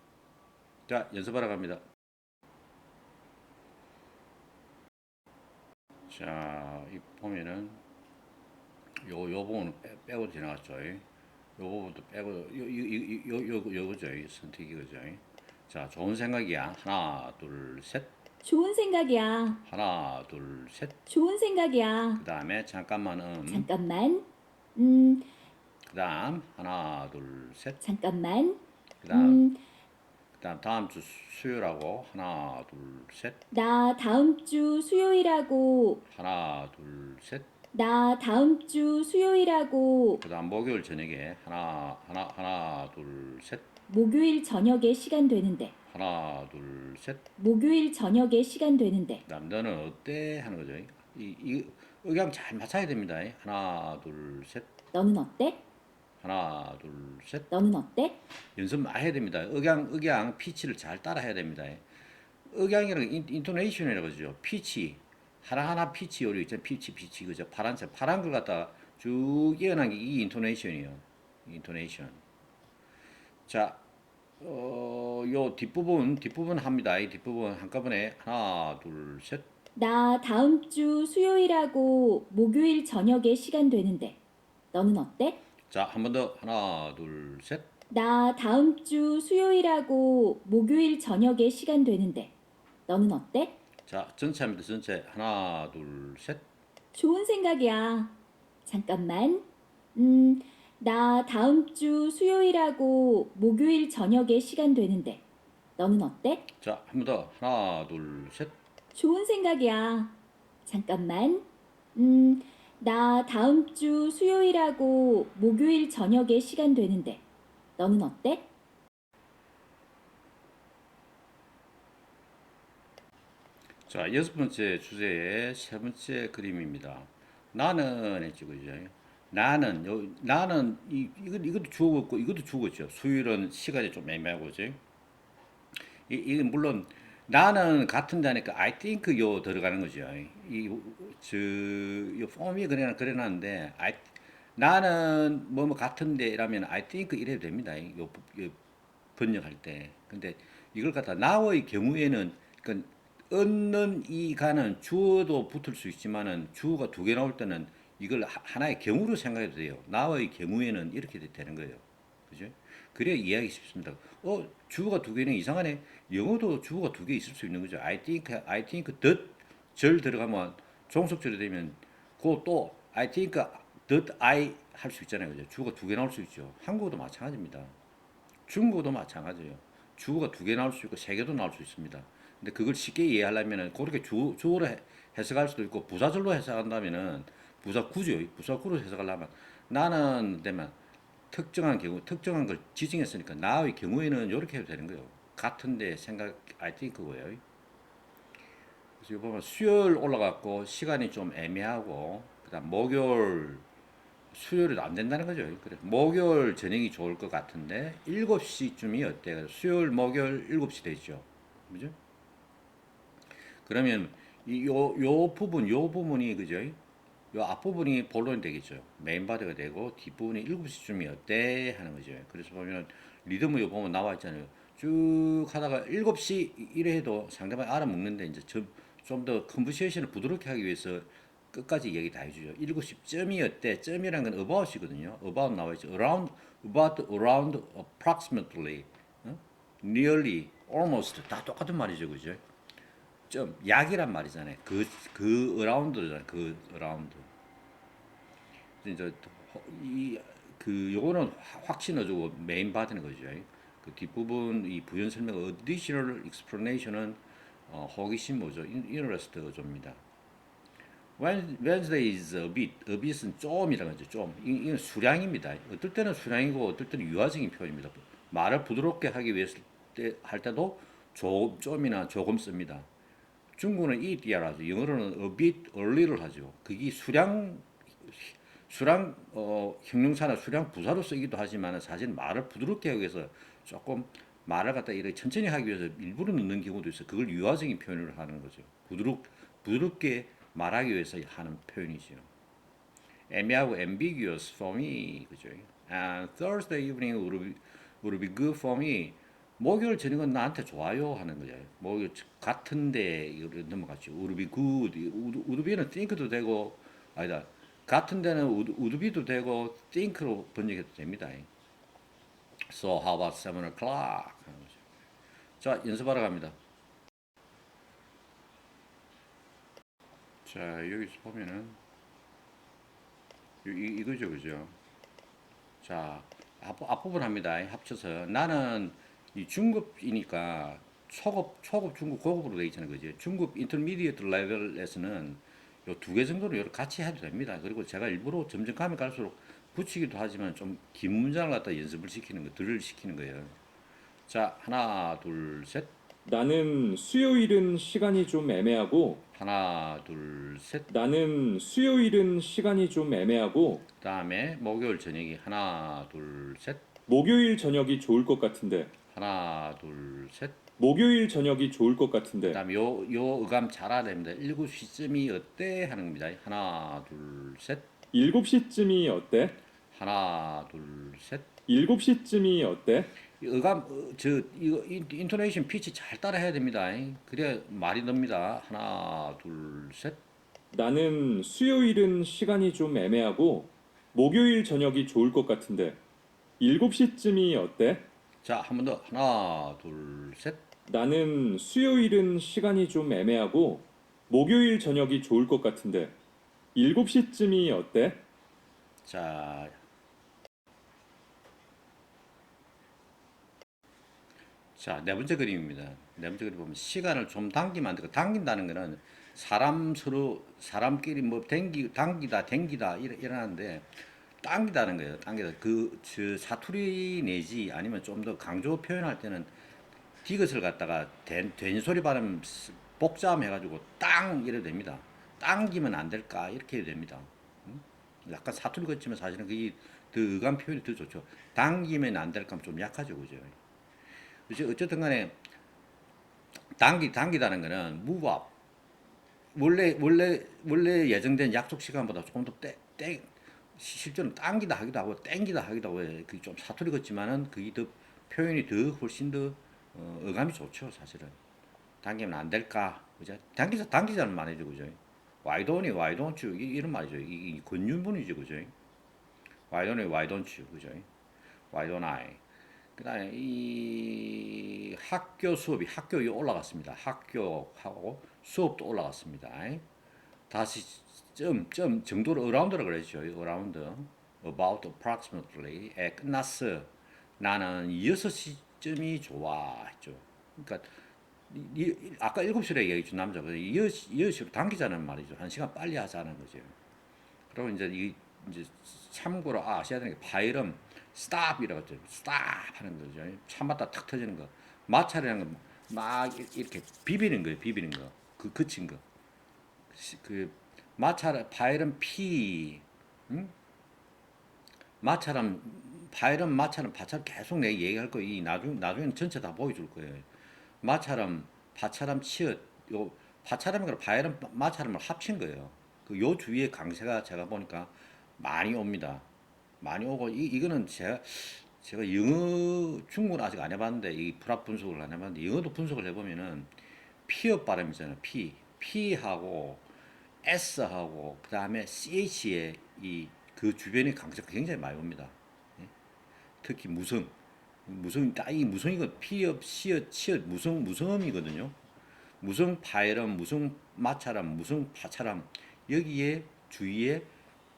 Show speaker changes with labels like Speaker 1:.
Speaker 1: 자, 연습하러 갑니다. 자, 이 보면은 요, 요 부분은 빼, 빼고 지나갔죠. 요 부분도 빼고, 요, 요, 요, 요, 요, 요거죠. 이 선택이 그죠. 자, 좋은 생각이야. 하나, 둘, 셋.
Speaker 2: 좋은 생각이야.
Speaker 1: 하나, 둘, 셋.
Speaker 2: 좋은 생각이야.
Speaker 1: 그 다음에 잠깐만, 음.
Speaker 2: 잠깐만. 음,
Speaker 1: 그 다음, 하나, 둘, 셋.
Speaker 2: 잠깐만.
Speaker 1: 그 다음,
Speaker 2: 음,
Speaker 1: 그 다음, 다음 주 수요일하고, 하나, 둘, 셋.
Speaker 2: 나 다음 주 수요일하고
Speaker 1: 하나, 둘, 셋.
Speaker 2: 나 다음 주 수요일하고
Speaker 1: 그 다음, 목요일 저녁에, 하나, 하나, 하나, 둘, 셋.
Speaker 2: 목요일 저녁에 시간 되는데
Speaker 1: 하나, 둘, 셋.
Speaker 2: 목요일 저녁에 시간 되는데
Speaker 1: 그다음 너는 어때 하는 거죠. 이, 이 의견 잘 맞춰야 됩니다. 하나, 둘, 셋.
Speaker 2: 너는 어때?
Speaker 1: 하나, 둘, 셋.
Speaker 2: 너는 어때?
Speaker 1: 연습 많이 해야 됩니다. 억양, 억양, 피치를 잘 따라 해야 됩니다. 억양이랑 인, 인토네이션이라고 그러죠. 피치. 하나하나 피치 요리 있죠. 피치, 피치. 그죠. 파란색. 파란 걸 갖다 쭉 이어난 게 이 인토네이션이에요. 인토네이션. 자, 어, 요 뒷부분, 뒷부분 합니다. 이 뒷부분 한꺼번에 하나, 둘, 셋.
Speaker 2: 나 다음 주 수요일하고 목요일 저녁에 시간 되는데 너는 어때?
Speaker 1: 자, 한 번 더. 하나, 둘, 셋.
Speaker 2: 나 다음 주 수요일하고 목요일 저녁에 시간 되는데 너는 어때?
Speaker 1: 자, 전체 합니다. 전체. 하나, 둘, 셋.
Speaker 2: 좋은 생각이야. 잠깐만. 음, 나 다음 주 수요일하고 목요일 저녁에 시간 되는데 너는 어때?
Speaker 1: 자, 한 번 더. 하나, 둘, 셋.
Speaker 2: 좋은 생각이야. 잠깐만. 음, 나 다음 주 수요일하고 목요일 저녁에 시간 되는데 너는 어때?
Speaker 1: 자, 여섯 번째 주제의 세 번째 그림입니다. 나는 했죠, 그죠? 나는 요 나는 이 이거 이것도 주어고 이것도 주어죠. 수요일은 시간이 좀 애매하고 그죠? 이, 이 물론 나는 같은 데니까 I think 요 들어가는 거죠. 이저요 폼이 그래 그래놨는데 I 나는 뭐 뭐 같은데라면 I think 이래도 됩니다. 요, 요 번역할 때. 근데 이걸 갖다 나의 경우에는 그 얻는 이 가는 주어도 붙을 수 있지만은 주어가 두 개 나올 때는 이걸 하- 하나의 경우로 생각해도 돼요. 나의 경우에는 이렇게 되는 거예요. 그죠? 그래야 이해하기 쉽습니다. 어, 주어가 두 개는 이상하네. 영어도 주어가 두 개 있을 수 있는 거죠. I think, I think, that, 절 들어가면 종속절이 되면 그또 I think, that I 할 수 있잖아요. 그죠? 주어가 두 개 나올 수 있죠. 한국어도 마찬가지입니다. 중국어도 마찬가지예요. 주어가 두 개 나올 수 있고 세 개도 나올 수 있습니다. 근데 그걸 쉽게 이해하려면은 그렇게 주, 주어로 해- 해석할 수도 있고 부사절로 해석한다면은 부사 구조, 부사 구로 해석하려면 나는 되면 특정한 경우, 특정한 걸 지정했으니까 나의 경우에는 이렇게 해도 되는 거예요. 같은데 생각, I think 그거예요. 그래서 보면 수요일 올라갔고 시간이 좀 애매하고 그다음 목요일 수요일에도 안 된다는 거죠. 그래 목요일 저녁이 좋을 것 같은데 7시쯤이 어때? 그래서 수요일 목요일 7시 되죠. 그죠? 그러면 이 요 요 부분 요 부분이 그죠? 요 앞부분이 본론이 되겠죠. 메인 바디가 되고 뒷부분이 7시쯤이 어때 하는 거죠. 그래서 보면 리듬을 요 보면 나와 있잖아요. 쭉 하다가 7시 이래 해도 상대방이 알아먹는데 이제 좀더 컨버세이션을 부드럽게 하기 위해서 끝까지 얘기 다 해주죠. 7시 점이 어때? 점이란 건 about이거든요. about 나와 있죠. around, about, around, approximately, 어? nearly, almost 다 똑같은 말이죠, 그죠? 점 약이란 말이잖아요. 그그 around잖아요. 그 around. 이제 이 그 요거는 확신 넣어주고 메인 바디는 거죠. 그 뒷부분 이 부연 설명 additional explanation은 어, 호기심 뭐죠? interest 줍니다. Wed- Wednesday is a bit, a bit은 좀이라는 거죠. 좀. 이- 이건 수량입니다. 어떨 때는 수량이고 어떨 때는 유화적인 표현입니다. 말을 부드럽게 하기 위해서 때, 할 때도 조, 좀이나 조금 씁니다. 중국어는 이디아라죠. 영어로는 a bit, little 하죠. 그게 수량 수량 어, 형용사나 수량 부사로 쓰기도 하지만 사실 말을 부드럽게 하기 위해서 조금 말을 갖다 이렇게 천천히 하기 위해서 일부러 넣는 경우도 있어요. 그걸 유화적인 표현을 하는 거죠. 부드럽 부드럽게 말하기 위해서 하는 표현이죠. 애매하고 ambiguous for me 그죠? And Thursday evening would be, would be good for me. 목요일 저녁은 나한테 좋아요 하는 거예요. 목요일 같은데 넘어갔죠. would, would be는 think도 되고 아니다. 같은 데는 우드, 우드비도 되고 think로 번역해도 됩니다. So how about seven o'clock? 자 연습하러 갑니다. 자 여기서 보면은 이, 이- 이거죠 그죠? 자 앞, 앞부분 합니다. 합쳐서 나는 이 중급이니까 초급 초급 중급 고급으로 돼 있잖아요 그죠? 중급 인터미디어트 레벨에서는 요 두 개 정도는 같이 해도 됩니다. 그리고 제가 일부러 점점 가면 갈수록 붙이기도 하지만 좀 긴 문장을 갖다 연습을 시키는 거, 들을 시키는 거예요. 자, 하나, 둘, 셋.
Speaker 3: 나는 수요일은 시간이 좀 애매하고
Speaker 1: 하나, 둘, 셋.
Speaker 3: 나는 수요일은 시간이 좀 애매하고
Speaker 1: 그다음에 목요일 저녁이 하나, 둘, 셋.
Speaker 3: 목요일 저녁이 좋을 것 같은데
Speaker 1: 하나, 둘, 셋.
Speaker 3: 목요일 저녁이 좋을 것 같은데
Speaker 1: 그다음에 요, 요 의감 잘 알아야 됩니다. 7시쯤이 어때 하는 겁니다. 하나, 둘, 셋.
Speaker 3: 7시쯤이 어때?
Speaker 1: 하나, 둘, 셋.
Speaker 3: 7시쯤이 어때?
Speaker 1: 이 의감 어, 저 이거 인- 인토네이션 피치 잘 따라 해야 됩니다. 그래야 말이 납니다. 하나, 둘, 셋.
Speaker 3: 나는 수요일은 시간이 좀 애매하고 목요일 저녁이 좋을 것 같은데 7시쯤이 어때?
Speaker 1: 자, 한 번 더. 하나, 둘, 셋.
Speaker 3: 나는 수요일은 시간이 좀 애매하고 목요일 저녁이 좋을 것 같은데 7시쯤이 어때?
Speaker 1: 자. 자, 네 번째 그림입니다. 네 번째 그림 보면 시간을 좀 당기면 안 되고 당긴다는 거는 사람 서로 사람끼리 뭐 당기 당기다 당기다 이러, 이러는데 당기다는 거예요. 당기다 그 저 사투리 내지 아니면 좀 더 강조 표현할 때는 디귿을 갖다가 된, 된 소리 발음 쓰- 복잡해가지고 땅 이래도 됩니다. 당기면 안 될까 이렇게 됩니다. 음? 약간 사투리 같지만 사실은 그게 더 의감 표현이 더 좋죠. 당기면 안 될까 좀 약하죠, 그죠? 어쨌든 간에 당기 당기다는 거는 up. 원래 원래 원래 예정된 약속 시간보다 조금 더땡 실제로 당기다 하기도 하고 땡기다 하기도 하고 그게 좀 사투리 같지만은 그게 더 표현이 더 훨씬 더 어, 어감이 좋죠, 사실은. 당기면 안 될까? 그죠? 당기자 당기자는 말이죠, 그죠? Why don't? Why don't you? 이- 이런 말이죠. 이, 이 권유문이죠, 그죠? Why don't? Why don't you? 그죠? Why don't I? 그다음에 이 학교 수업이 학교에 올라갔습니다. 학교하고 수업도 올라갔습니다. 다시 점 점 정도로 어라운드라 그랬죠. 어라운드. About approximately. 에 끝났어. 나는 6시쯤이 좋아 했죠. 그러니까 이, 이- 아까 7시로 얘기했죠. 남자가 6시로 당기자는 말이죠. 한 시간 빨리 하자는 거죠. 그리고 이제 이 이제 참고로 아, 아셔야 되는 게 파일음 스탑이라고 하죠. 스탑 하는 거죠. 참았다 탁 터지는 거. 마찰이라는 건 막 이렇게 비비는 거예요. 비비는 거. 그 그친 거. 시- 그 마찰 파일은 P 응? 마찰은 파일은 마찰은 파찰 계속 내 얘기할 거. 이 나중 나중에는 전체 다 보여줄 거예요. 마찰은 파찰은 치읓 요 파찰음과 파일은 마찰음을 합친 거예요. 그 요 주위에 강세가 제가 보니까 많이 옵니다. 많이 오고 이 이거는 제가 제가 영어 중국은 아직 안 해봤는데 이 불합 분석을 안 해봤는데 영어도 분석을 해보면은 피어 발음 있잖아요. P P하고 S하고 그 다음에 CH의 이 그 주변의 강세가 굉장히 많이 옵니다. 예? 특히 무성 무성 딱이 무성이거 피업 시어 치어 무성 무성음이거든요. 무성 파열음, 무성 마찰음, 무성 파찰음 여기에 주위에